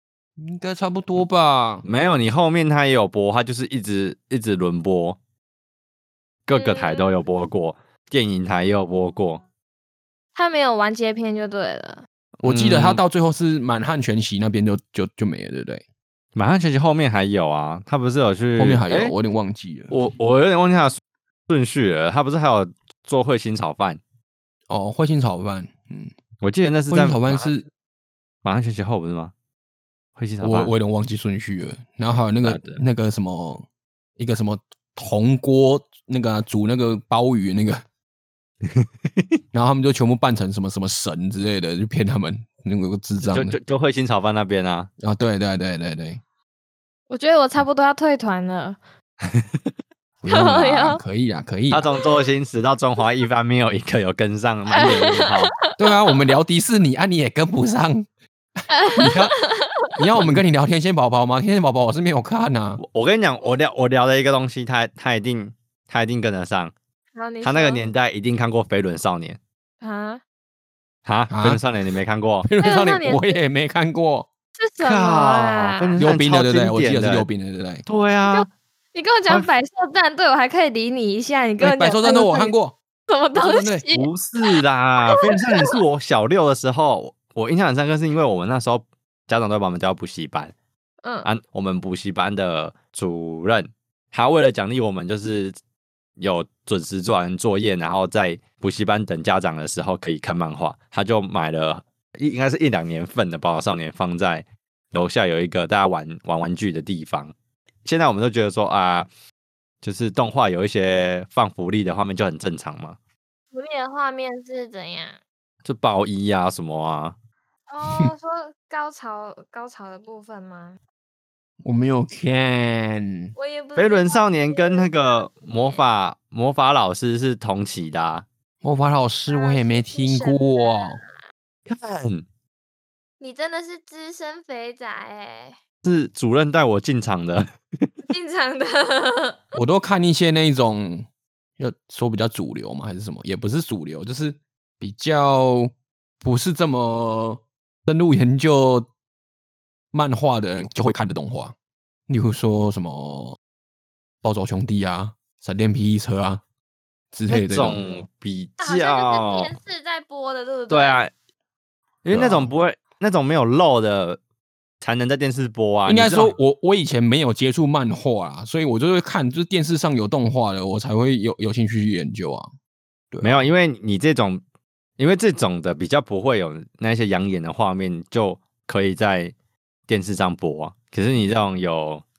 应该差不多吧。没有。你后面他也有播，他就是一直一直轮播，各个台都有播过，嗯电影台也有播过。它没有完结篇就对了。我记得他嗯到最后是满汉全席那边就就就没了，对不对？满汉全席后面还有啊，他不是有去后面还有，诶我有点忘记了。我我有点忘记他的顺序了，他不是还有做彗星炒饭？哦，彗星炒饭，嗯，我记得那是彗在星炒满饭是满汉全席后不是吗？彗星炒我饭，我有点忘记顺序了。然后还有那啊个对那个什么一个什么铜锅那个啊煮那个鲍鱼 那个，然后他们就全部扮成什么什么神之类的，就骗他们那个智障就就的就彗星炒饭那边啊，啊！对对对对 对，我觉得我差不多要退团了。不用啦哎呀可以啊，可以啦。他从周星驰到中华一番没有一个有跟上，满脸问号。对啊，我们聊迪士尼啊，你也跟不上。 你要你要我们跟你聊天线宝宝吗？天线宝宝我是没有看啊呐、我我跟你讲，我聊我聊了一个东西，他他一定他一定跟得上，然后你他那个说年代一定看过《飞轮少年啊，》啊，啊《飞轮少年》哎你没看过？飞轮少少年年我也没看过，是什么啊靠？跟你溜冰的对不对？超我记经典的得是溜冰的对不对？ 对啊，你跟我讲他百兽战队，我还可以理你一下。你跟我哎讲百兽战队我看过，什么东百兽战西？不是 啦，《飞轮少年》是我小六的时候，我印象很深刻，是因为我们那时候家长都会把我们叫到补习班，嗯，啊，我们补习班的主任，他为了奖励我们，就是有准时做完作业，然后在补习班等家长的时候可以看漫画，他就买了一应该是一两年份的《宝岛少年》，放在楼下有一个大家玩玩玩具的地方。现在我们都觉得说啊，就是动画有一些放福利的画面就很正常嘛，图片的画面是怎样？就包衣啊什么啊，哦，说高潮高潮的部分吗？我没有看。我也不《知飞轮道少年》跟那耶个魔法魔法老师是同期的、啊，魔法老师我也没听过，看。 你真的是资深肥仔 哎、是主任带我进场 的，进场的我都看一些那种要说比较主流嘛，还是什么？也不是主流，就是比较不是这么深入研究漫画的人就会看的动画。例如说什么《暴走兄弟》啊，《闪电霹雳车》啊之类那的种比好像较就是电视在播的，对不对啊，因对为那啊种不会那种没有漏的才能在电视播啊。应该你知道说我我以前没有接触漫画啦，所以我就会看，就是电视上有动画的，我才会有有兴趣去研究啊。没有，因为你这种，因为这种的比较不会有那些养眼的画面，就可以在电视上播啊。可是你这种有